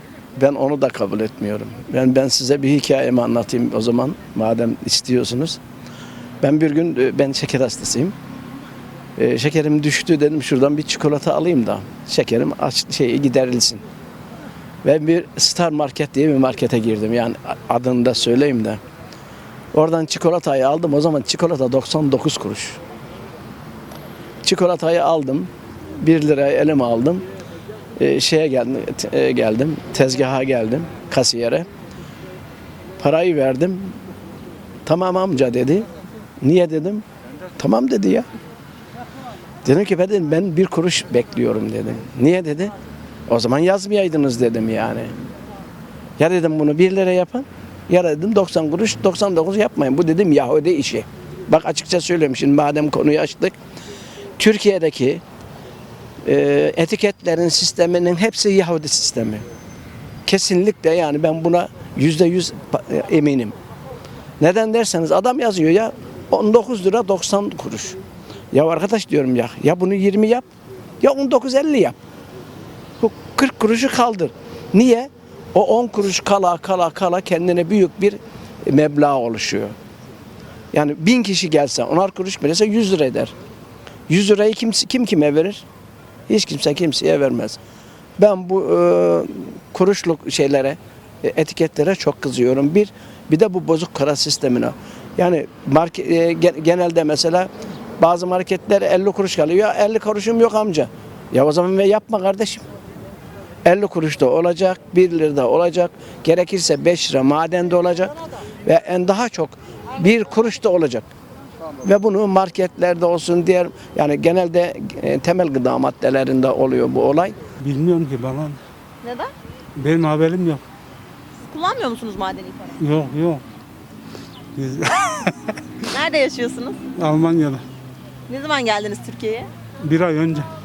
Ben onu da kabul etmiyorum. Ben ben size bir hikayemi anlatayım o zaman madem istiyorsunuz. Ben bir gün e, ben şeker hastasıyım. E, şekerim düştü dedim şuradan bir çikolata alayım da şekerim aç, şey giderilsin. Ben bir Star Market diye bir markete girdim. Yani adını da söyleyeyim de. Oradan çikolatayı aldım. O zaman çikolata 99 kuruş. Çikolatayı aldım. 1 liraya elime aldım. Ee, şeye geldim, e, geldim, tezgaha geldim, kasiyere. Parayı verdim. Tamam amca dedi. Niye dedim. Tamam dedi ya. Dedim ki ben, ben bir kuruş bekliyorum dedim. Niye dedi. O zaman yazmayaydınız dedim yani. Ya dedim bunu bir lira yapın. Ya dedim 90 kuruş 99 yapmayın. Bu dedim Yahudi işi. Bak açıkça şimdi madem konuyu açtık. Türkiye'deki e, etiketlerin sisteminin hepsi Yahudi sistemi. Kesinlikle yani ben buna yüzde yüz pa- eminim. Neden derseniz adam yazıyor ya 19 lira 90 kuruş. Ya arkadaş diyorum ya ya bunu 20 yap ya 19.50 yap. Bu 40 kuruşu kaldır. Niye? O 10 kuruş kala kala kala kendine büyük bir meblağ oluşuyor. Yani bin kişi gelse onar kuruş verirse 100 lira eder. 100 lirayı kim, kim kime verir? Hiç kimse kimseye vermez. Ben bu e, kuruşluk şeylere, e, etiketlere çok kızıyorum. Bir, bir de bu bozuk para sistemine. Yani market, e, gen- genelde mesela bazı marketler 50 kuruş kalıyor. Ya 50 kuruşum yok amca. Ya o zaman ve yapma kardeşim. 50 kuruş da olacak, 1 lira da olacak, gerekirse 5 lira maden de olacak ve en daha çok 1 kuruş da olacak. Ve bunu marketlerde olsun diğer yani genelde e, temel gıda maddelerinde oluyor bu olay. Bilmiyorum ki bana. Neden? Benim haberim yok. Kullanmıyor musunuz madeni para? Yok yok. Biz Nerede yaşıyorsunuz? Almanya'da Ne zaman geldiniz Türkiye'ye? bir ay önce